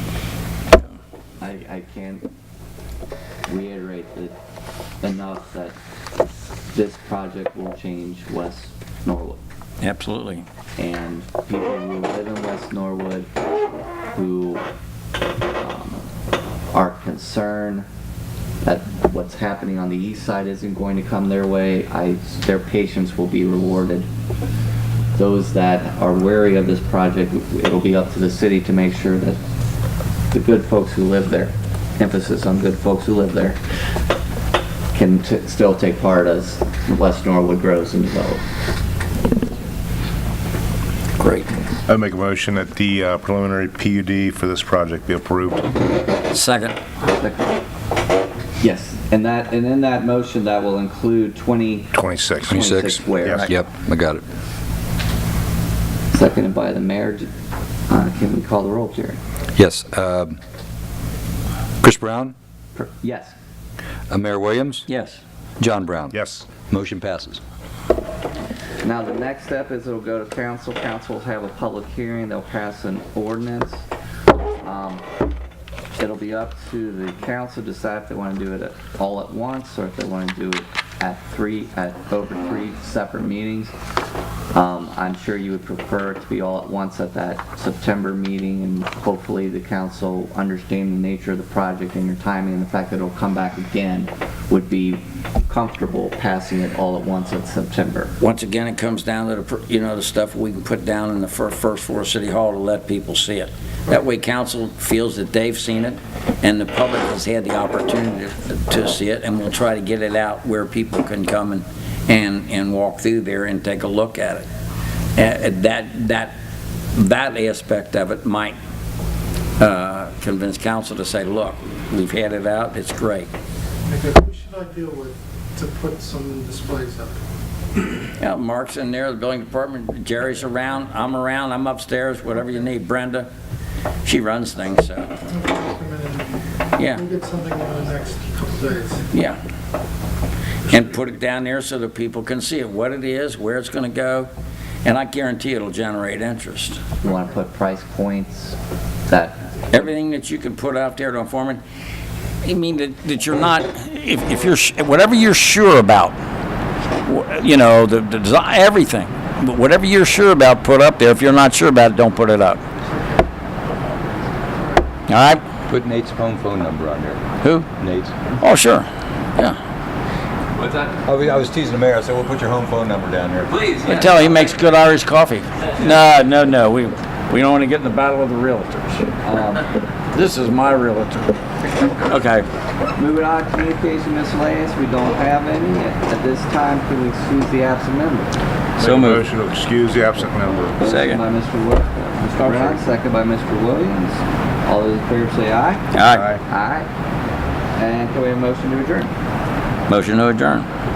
I, I can't reiterate it enough that this project will change West Norwood. Absolutely. And people who live in West Norwood who um, are concerned that what's happening on the east side isn't going to come their way, I, their patience will be rewarded. Those that are wary of this project, it'll be up to the city to make sure that the good folks who live there, emphasis on good folks who live there, can t- still take part as West Norwood grows and develops. Great. I make a motion that the uh, preliminary PUD for this project be approved. Second. Yes, and that, and in that motion, that will include 20, 26. 26 square. Yes. Yep, I got it. seconded by the mayor. Uh, Can we call the roll, Jerry? Yes. um, Chris Brown, Per- Yes. uh, Mayor Williams, Yes. John Brown. Yes. Motion passes. Now, the next step is it'll go to council. Council will have a public hearing. They'll pass an ordinance. Um, It'll be up to the council to decide if they want to do it at- all at once or if they want to do it at three, at over three separate meetings. Um, I'm sure you would prefer it to be all at once at that September meeting and hopefully the council understanding the nature of the project and your timing and the fact that it'll come back again would be comfortable passing it all at once at September. Once again, it comes down to the, fir- you know, the stuff we can put down in the fir- first floor of City Hall to let people see it. That way council feels that they've seen it and the public has had the opportunity to see it and we'll try to get it out where people can come and, and, and walk through there and take a look at it. Uh, uh, That, that, that aspect of it might uh, convince council to say, look, we've had it out, it's great. Okay, who should I deal with to put some displays up? Yeah, Mark's in there, the building department, Jerry's around, I'm around, I'm upstairs, whatever you need, Brenda, she runs things, so, Okay, come in and- Yeah. We'll get something in the next couple days. yeah. And put it down there so that people can see it, what it is, where it's gonna go, and I guarantee it'll generate interest. You want to put price points that, Everything that you can put out there to inform it, I mean, that, that you're not, if, if you're, s- whatever you're sure about, wh- you know, the, the, desi- everything, but whatever you're sure about, put up there, if you're not sure about it, don't put it up. All right? Put Nate's home phone number on there. Who? Nate's. Oh, sure. Yeah. I was- Oh, I was teasing the mayor. I said, "We'll put your home phone number down there." Please, I tell him he makes good Irish coffee. No, no, no. We we don't want to get in the battle of the realtors. um, This is my realtor. Okay. moving on, communication miscellaneous, we don't have any. At this time, can we excuse the absent member? Make So a moved. Motion to excuse the absent member. Second. Motion By Mr. Wo- uh, Mr. Brown, second by Mr. Williams. All those in favor say aye. All right. Aye. And can we have a motion to adjourn? Motion to adjourn.